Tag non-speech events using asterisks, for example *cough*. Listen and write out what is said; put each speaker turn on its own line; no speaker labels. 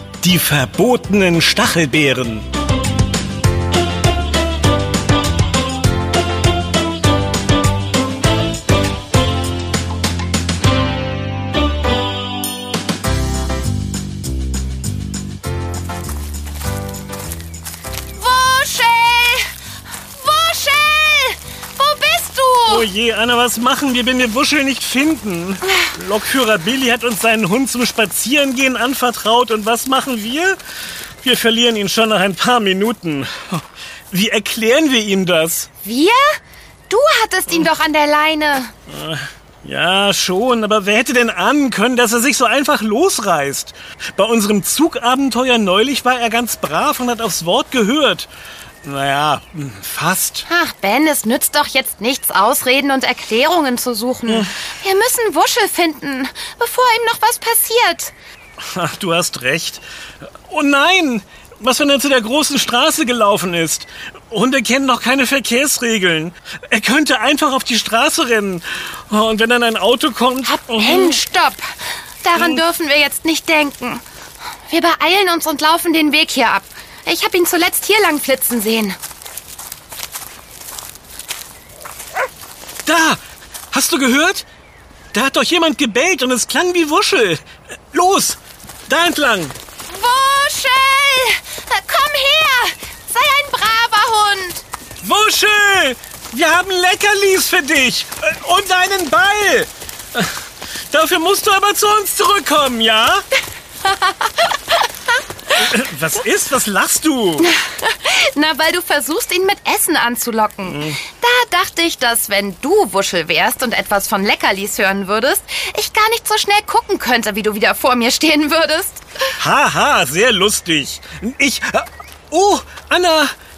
Die verbotenen Stachelbeeren. Je, Anna, was machen wir, wenn wir Wuschel nicht finden? Lokführer Billy hat uns seinen Hund zum Spazierengehen anvertraut und was machen wir? Wir verlieren ihn schon nach ein paar Minuten. *laughs* Wie erklären wir ihm das?
Wir? Du hattest ihn doch an der Leine.
Ja, schon, aber wer hätte denn ahnen können, dass er sich so einfach losreißt? Bei unserem Zugabenteuer neulich war er ganz brav und hat aufs Wort gehört. Naja, hm, fast.
Ach, Ben, es nützt doch jetzt nichts, Ausreden und Erklärungen zu suchen. Wir müssen Wuschel finden, bevor ihm noch was passiert.
Ach, du hast recht. Oh nein! Was, wenn er zu der großen Straße gelaufen ist? Hunde kennen doch keine Verkehrsregeln. Er könnte einfach auf die Straße rennen. Oh, Und wenn dann ein Auto kommt... oh,
Ben, stopp! Daran dürfen wir jetzt nicht denken. Wir beeilen uns und laufen den Weg hier ab. Ich habe ihn zuletzt hier lang flitzen sehen.
Da! Hast du gehört? Da hat doch jemand gebellt und es klang wie Wuschel. Los! Da entlang!
Wuschel! Komm her! Sei ein braver Hund!
Wuschel! Wir haben Leckerlis für dich! Und einen Ball! Dafür musst du aber zu uns zurückkommen, ja? *laughs* Was ist? Was lachst du?
Na, weil du versuchst, ihn mit Essen anzulocken. Da dachte ich, dass wenn du Wuschel wärst und etwas von Leckerlis hören würdest, ich gar nicht so schnell gucken könnte, wie du wieder vor mir stehen würdest.
Haha, sehr lustig. Ich. Oh, Anna!